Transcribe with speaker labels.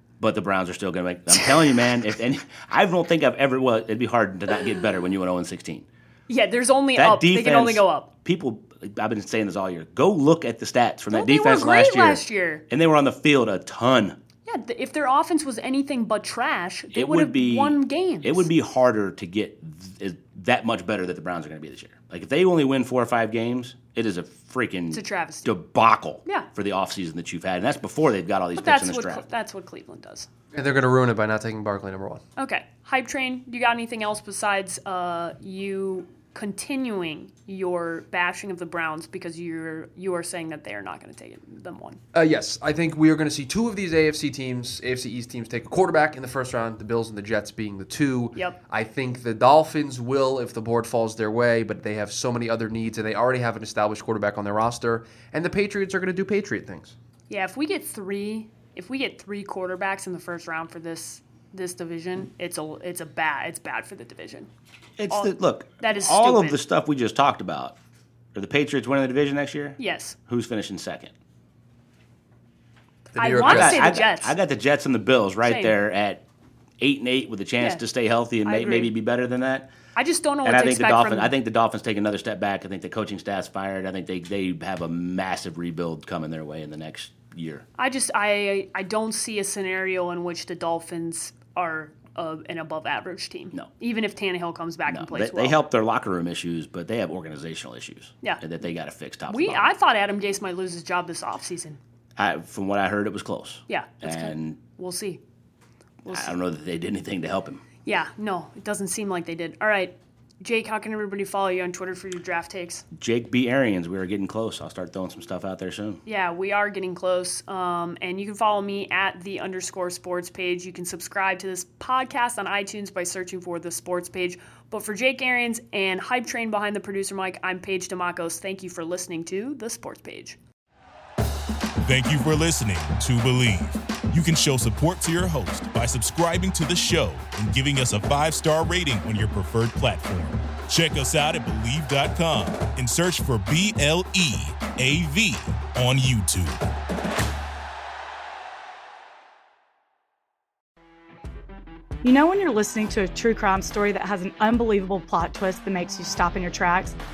Speaker 1: But the Browns are still going to make. I'm telling you, man. If any, I don't think I've ever. Well, it'd be hard to not get better when you went 0 16.
Speaker 2: Yeah, there's only
Speaker 1: That
Speaker 2: up.
Speaker 1: defense.
Speaker 2: they can only go up.
Speaker 1: People, I've been saying this all year. Go look at the stats from
Speaker 2: No,
Speaker 1: that
Speaker 2: they were
Speaker 1: defense
Speaker 2: great
Speaker 1: last year.
Speaker 2: last year.
Speaker 1: and they were on the field a ton.
Speaker 2: Yeah, th- if their offense was anything but trash, they
Speaker 1: It
Speaker 2: would
Speaker 1: would be
Speaker 2: won games.
Speaker 1: It would be harder to get th- that much better that the Browns are going to be this year. Like if they only win four or five games, it is a freaking
Speaker 2: It's a travesty.
Speaker 1: debacle
Speaker 2: Yeah.
Speaker 1: for the offseason that you've had, and that's before they've got all these
Speaker 2: But
Speaker 1: picks in this
Speaker 2: what
Speaker 1: draft.
Speaker 2: That's what Cleveland does.
Speaker 3: And they're going to ruin it by not taking Barkley number one.
Speaker 2: Okay, hype train. You got anything else besides uh, you continuing your bashing of the Browns because you're you are saying that they are not going to take it, them one?
Speaker 3: Uh, yes, I think we are going to see two of these AFC teams, AFC East teams, take a quarterback in the first round. The Bills and the Jets being the two.
Speaker 2: Yep.
Speaker 3: I think the Dolphins will if the board falls their way, but they have so many other needs, and they already have an established quarterback on their roster. And the Patriots are going to do Patriot things.
Speaker 2: Yeah, if we get three, if we get three quarterbacks in the first round for this this division, it's a it's a bad it's bad for the division.
Speaker 1: It's
Speaker 2: All-
Speaker 1: the, look.
Speaker 2: that is
Speaker 1: all of the stuff we just talked about. Are the Patriots winning the division next year?
Speaker 2: Yes,
Speaker 1: Who's finishing second?
Speaker 3: The
Speaker 2: I
Speaker 3: York
Speaker 2: wanna say the
Speaker 1: got,
Speaker 2: Jets.
Speaker 1: I got the Jets and the Bills right
Speaker 2: Same.
Speaker 1: there at eight and eight with a chance
Speaker 2: Yeah.
Speaker 1: to stay healthy and may, maybe be better than that.
Speaker 2: I just don't know what
Speaker 1: And I
Speaker 2: to
Speaker 1: think the
Speaker 2: expect
Speaker 1: Dolphins.
Speaker 2: from.
Speaker 1: I think the Dolphins take another step back. I think the coaching staff's fired. I think they they have a massive rebuild coming their way in the next year.
Speaker 2: I just I I don't see a scenario in which the Dolphins are uh, an above average team.
Speaker 1: No.
Speaker 2: even if Tannehill comes back
Speaker 1: No,
Speaker 2: and
Speaker 1: they,
Speaker 2: plays
Speaker 1: they
Speaker 2: well.
Speaker 1: help their locker room issues, but they have organizational issues.
Speaker 2: Yeah.
Speaker 1: that they got to fix top.
Speaker 2: We
Speaker 1: bottom.
Speaker 2: I thought Adam Gase might lose his job this offseason.
Speaker 1: I, from what I heard, it was close.
Speaker 2: Yeah, that's good.
Speaker 1: and
Speaker 2: We'll see. We'll
Speaker 1: I
Speaker 2: see.
Speaker 1: don't know that they did anything to help him.
Speaker 2: Yeah, no, it doesn't seem like they did. All right, Jake, how can everybody follow you on Twitter for your draft takes?
Speaker 1: Jake B. Arians, we are getting close. I'll start throwing some stuff out there soon.
Speaker 2: Yeah, we are getting close. Um, and you can follow me at the underscore sports page. You can subscribe to this podcast on iTunes by searching for the sports page. But for Jake Arians and Hype Train behind the producer mic, I'm Paige Demacos. Thank you for listening to the sports page.
Speaker 4: Thank you for listening to Bleav. You can show support to your host by subscribing to the show and giving us a five star rating on your preferred platform. Check us out at Bleav.com and search for B L E A V on YouTube.
Speaker 5: You know, when you're listening to a true crime story that has an unbelievable plot twist that makes you stop in your tracks?